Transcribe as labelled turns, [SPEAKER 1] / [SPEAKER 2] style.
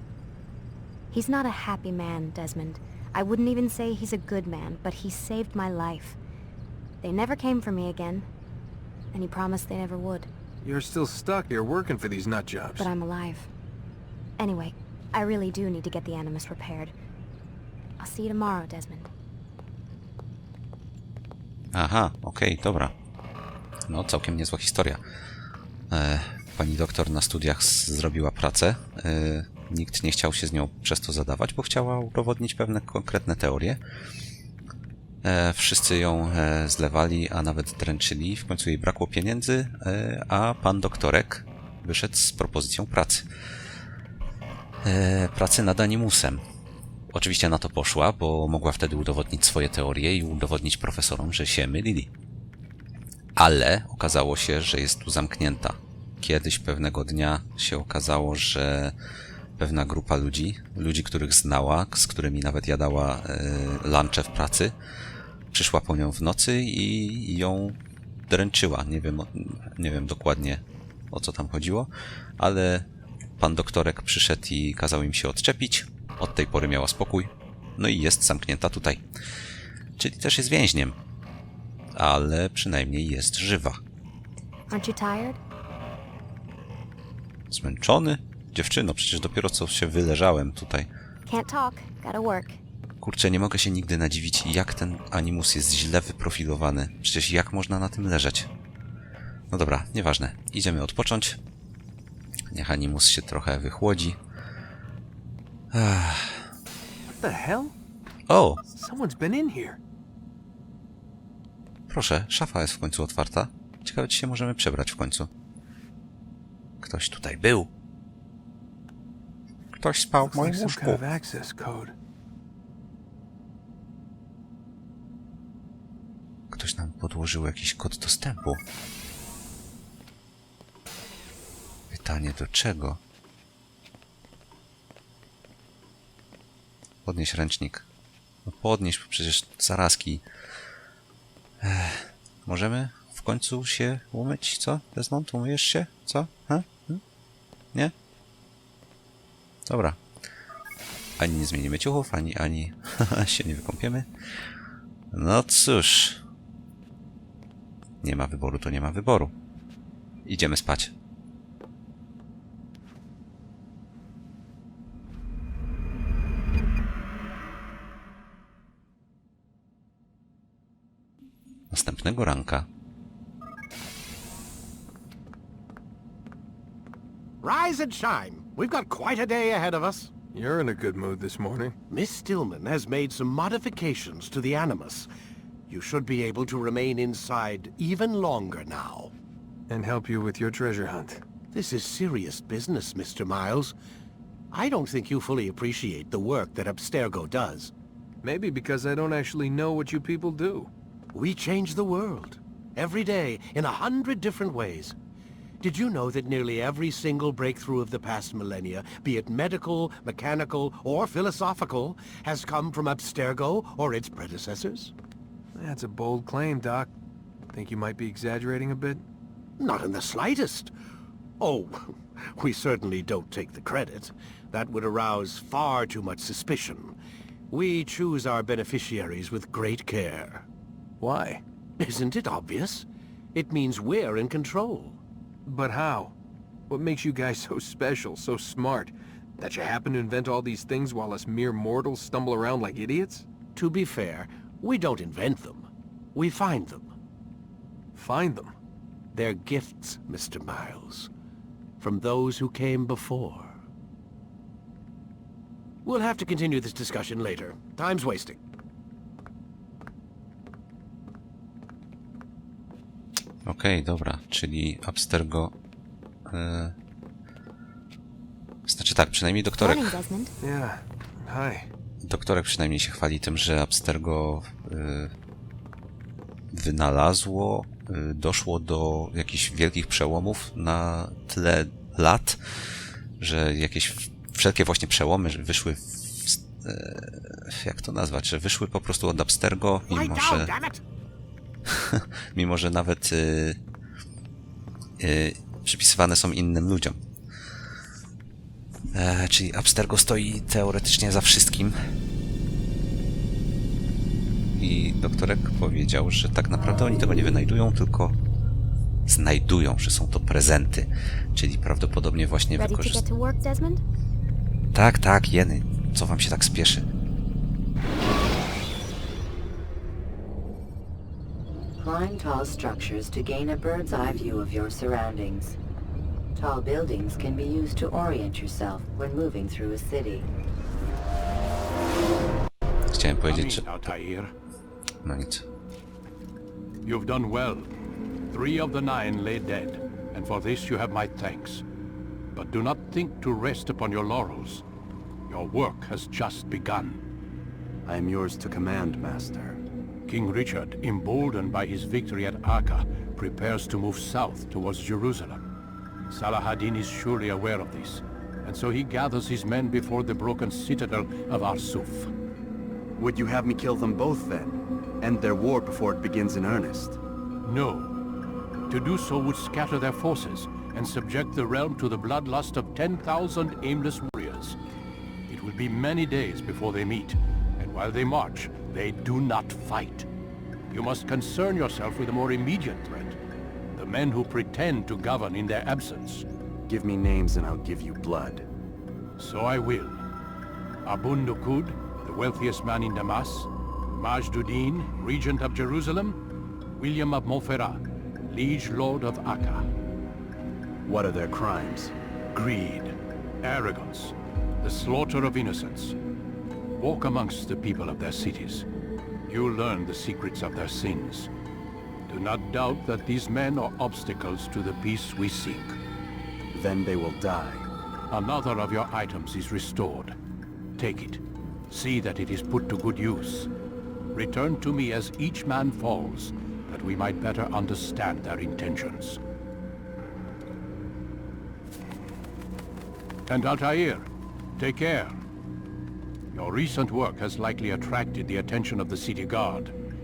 [SPEAKER 1] He's not a happy man, Desmond. I wouldn't even say he's a good man, but he saved my life. They never came for me again. And he promised they never would.
[SPEAKER 2] You're still stuck here working for these nut jobs.
[SPEAKER 1] But I'm alive. Anyway, I really do need to get the Animus repaired. I'll see you tomorrow, Desmond.
[SPEAKER 3] Aha, okej, dobra. No, całkiem niezła historia. E, pani doktor na studiach zrobiła pracę. E, nikt nie chciał się z nią przez to zadawać, bo chciała udowodnić pewne konkretne teorie. E, wszyscy ją zlewali, a nawet dręczyli. W końcu jej brakło pieniędzy, a pan doktorek wyszedł z propozycją pracy. Pracy nad animusem. Oczywiście na to poszła, bo mogła wtedy udowodnić swoje teorie i udowodnić profesorom, że się mylili. Ale okazało się, że jest tu zamknięta. Kiedyś pewnego dnia się okazało, że pewna grupa ludzi, ludzi, których znała, z którymi nawet jadała e, lunche w pracy, przyszła po nią w nocy i ją dręczyła. Nie wiem, nie wiem dokładnie o co tam chodziło, ale pan doktorek przyszedł i kazał im się odczepić. Od tej pory miała spokój. No i jest zamknięta tutaj. Czyli też jest więźniem. Ale przynajmniej jest żywa.
[SPEAKER 1] Aren't you tired?
[SPEAKER 3] Zmęczony? Dziewczyno, przecież dopiero co się wyleżałem tutaj.
[SPEAKER 1] Can't talk. Gotta work.
[SPEAKER 3] Kurczę, nie mogę się nigdy nadziwić, jak ten animus jest źle wyprofilowany. Przecież jak można na tym leżeć? No dobra, nieważne. Idziemy odpocząć. Niech animus się trochę wychłodzi.
[SPEAKER 2] What the hell?
[SPEAKER 3] O,
[SPEAKER 2] Someone's been in here.
[SPEAKER 3] proszę, szafa jest w końcu otwarta. Ciekawe, czy się możemy przebrać w końcu. Ktoś tutaj był. Ktoś spał w moim łóżku. Ktoś nam podłożył jakiś kod dostępu. Pytanie do czego? Podnieś ręcznik. No podnieś, bo przecież zarazki. Ech, możemy w końcu się umyć, co? Desmond, umyjesz się? Co? Ha? Nie? Dobra. Ani nie zmienimy ciuchów, ani, ani się nie wykąpiemy. No cóż. Nie ma wyboru, to nie ma wyboru. Idziemy spać. Następnego ranka
[SPEAKER 4] Rise and shine. We've got quite a day ahead of us.
[SPEAKER 2] You're in a good mood this morning.
[SPEAKER 4] Miss Stillman has made some modifications to the Animus. You should be able to remain inside even longer now.
[SPEAKER 2] And help you with your treasure hunt.
[SPEAKER 4] This is serious business, Mr. Miles. I don't think you fully appreciate the work that Abstergo does.
[SPEAKER 2] Maybe because I don't actually know what you people do.
[SPEAKER 4] We change the world. Every day, in a hundred different ways. Did you know that nearly every single breakthrough of the past millennia, be it medical, mechanical, or philosophical, has come from Abstergo or its predecessors?
[SPEAKER 2] That's a bold claim, Doc. Think you might be exaggerating a bit?
[SPEAKER 4] Not in the slightest. Oh, we certainly don't take the credit. That would arouse far too much suspicion. We choose our beneficiaries with great care.
[SPEAKER 2] Why?
[SPEAKER 4] Isn't it obvious? It means we're in control.
[SPEAKER 2] But how? What makes you guys so special, so smart? That you happen to invent all these things while us mere mortals stumble around like idiots?
[SPEAKER 4] To be fair, we don't invent them. We find them.
[SPEAKER 2] Find them.
[SPEAKER 4] They're gifts, Mr. Miles. From those who came before. We'll have to continue this discussion later. Time's wasting.
[SPEAKER 3] Okej, dobra, czyli Abstergo. E... Znaczy tak, przynajmniej doktorek.
[SPEAKER 1] Morning, Desmond.
[SPEAKER 2] Yeah. Hi.
[SPEAKER 3] Doktorek przynajmniej się chwali tym, że Abstergo y, wynalazło, y, doszło do jakichś wielkich przełomów na tyle lat, że jakieś wszelkie właśnie przełomy wyszły w, e, jak to nazwać, że wyszły po prostu od Abstergo, mimo że, mimo że nawet y, y, przypisywane są innym ludziom. E, czyli Abstergo stoi teoretycznie za wszystkim. I doktorek powiedział, że tak naprawdę oni tego nie wynajdują, tylko znajdują, że są to prezenty. Czyli prawdopodobnie właśnie wykorzystują. Tak, tak, Jeny. Co wam się tak spieszy?
[SPEAKER 5] Climb tall structures to gain a bird's eye view of your surroundings. Tall buildings can be used to orient yourself when moving through a city.
[SPEAKER 3] Chciałem powiedzieć, że...
[SPEAKER 6] Amin,
[SPEAKER 3] No nic.
[SPEAKER 6] You've done well. Three of the nine lay dead, and for this you have my thanks. But do not think to rest upon your laurels. Your work has just begun.
[SPEAKER 7] I am yours to command, Master.
[SPEAKER 6] King Richard, emboldened by his victory at Acre, prepares to move south towards Jerusalem. Salah is surely aware of this, and so he gathers his men before the broken citadel of Arsuf.
[SPEAKER 7] Would you have me kill them both then? End their war before it begins in earnest?
[SPEAKER 6] No. To do so would scatter their forces and subject the realm to the bloodlust of 10,000 aimless warriors. It will be many days before they meet, and while they march, they do not fight. You must concern yourself with a more immediate threat. The men who pretend to govern in their absence.
[SPEAKER 7] Give me names and I'll give you blood.
[SPEAKER 6] So I will. Abun Nukud, the wealthiest man in Damas, Majduddin, regent of Jerusalem, William of Montferrat, liege lord of Acre.
[SPEAKER 7] What are their crimes?
[SPEAKER 6] Greed, arrogance, the slaughter of innocents. Walk amongst the people of their cities. You'll learn the secrets of their sins. Do not doubt that these men are obstacles to the peace we seek.
[SPEAKER 7] Then they will die.
[SPEAKER 6] Another of your items is restored. Take it. See that it is put to good use. Return to me as each man falls, that we might better understand their intentions. And Altair, take care. Your recent work has likely attracted the attention of the city guard.